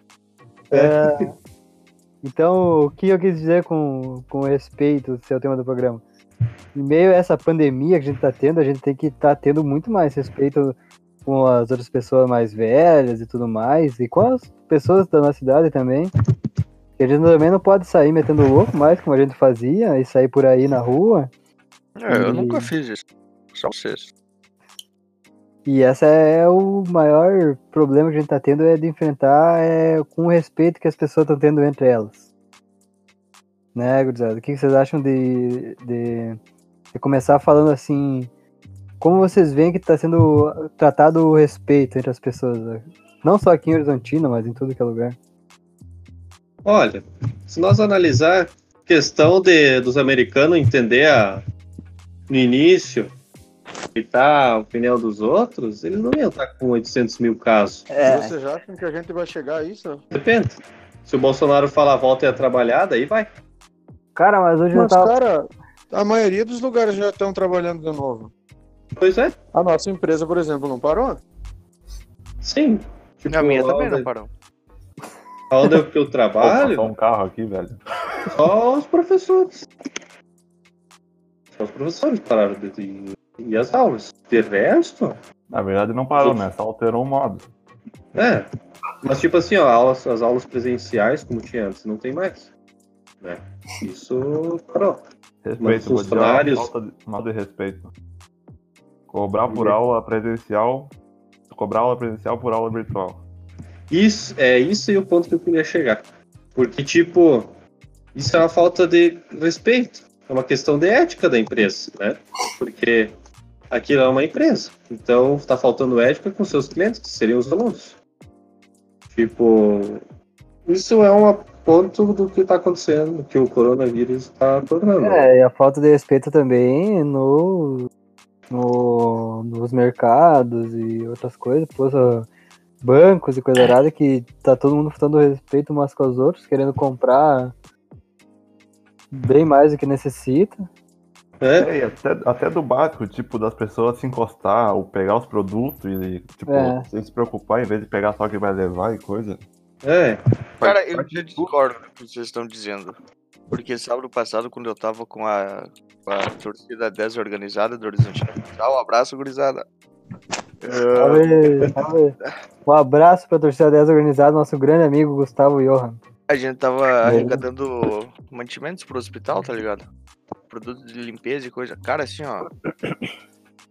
é, Então, o que eu quis dizer com, com respeito, seu tema do programa? Em meio a essa pandemia que a gente tá tendo, a gente tem que estar tendo muito mais respeito com as outras pessoas mais velhas e tudo mais, e com as pessoas da nossa idade também. Que E a gente também não pode sair metendo louco mais, como a gente fazia, e sair por aí na rua. É, eu E- nunca fiz isso. Só um vocês. E essa é o maior problema que a gente tá tendo, é de enfrentar é, com o respeito que as pessoas estão tendo entre elas. Né, gurizada? O que que vocês acham de, de, de começar falando assim, como vocês veem que tá sendo tratado o respeito entre as pessoas? né? Não só aqui em Horizontina, mas em tudo que é lugar. Olha, se nós analisar a questão de, dos americanos entender a, no início evitar a opinião dos outros, eles não iam estar com 800 mil casos. Vocês acham que a gente vai chegar a isso? Depende. Se o Bolsonaro falar volta a trabalhar, daí vai. Cara, mas hoje eu Mas, tava... cara, a maioria dos lugares já estão trabalhando de novo. Pois é, A nossa empresa, por exemplo, não parou? sim. a minha lá também onde- não parou. lá Onde é que eu Pô, trabalho, passou um carro aqui, velho. só os professores. Só os professores pararam de, de, e as aulas. De resto, Na verdade não parou, né? Só alterou o modo. É, mas tipo assim, ó, aulas- as aulas presenciais, como tinha antes, não tem mais. Né? Isso parou. Respeito, Mas vou os dizer, uma funcionários- falta de, falta de respeito. Cobrar por Uhum. aula presencial, cobrar aula presencial por aula virtual. Isso, é isso aí o ponto que eu queria chegar. Porque, tipo, isso é uma falta de respeito. É uma questão de ética da empresa, né? Porque aquilo é uma empresa. Então, tá faltando ética com seus clientes, que seriam os alunos. Tipo, isso é um ponto do que tá acontecendo, do que o coronavírus tá tornando. É, e a falta de respeito também no, no- nos mercados e outras coisas, poxa, bancos e coisa errada, que tá todo mundo faltando respeito umas com os outros, querendo comprar bem mais do que necessita. né? É, e até, até do básico, tipo, das pessoas se encostar ou pegar os produtos e, tipo, É. sem se preocupar, em vez de pegar só o que vai levar e coisa. É. Cara, eu já discordo do que vocês estão dizendo. Porque sábado passado, quando eu tava com a, com a torcida 10 organizada do Horizonte Futsal, um abraço, gurizada. Ah, Salve, salve. Um abraço pra torcida 10 organizada, nosso grande amigo Gustavo Johan. A gente tava arrecadando mantimentos pro hospital, tá ligado? Produtos de limpeza e coisa. Cara, assim, ó.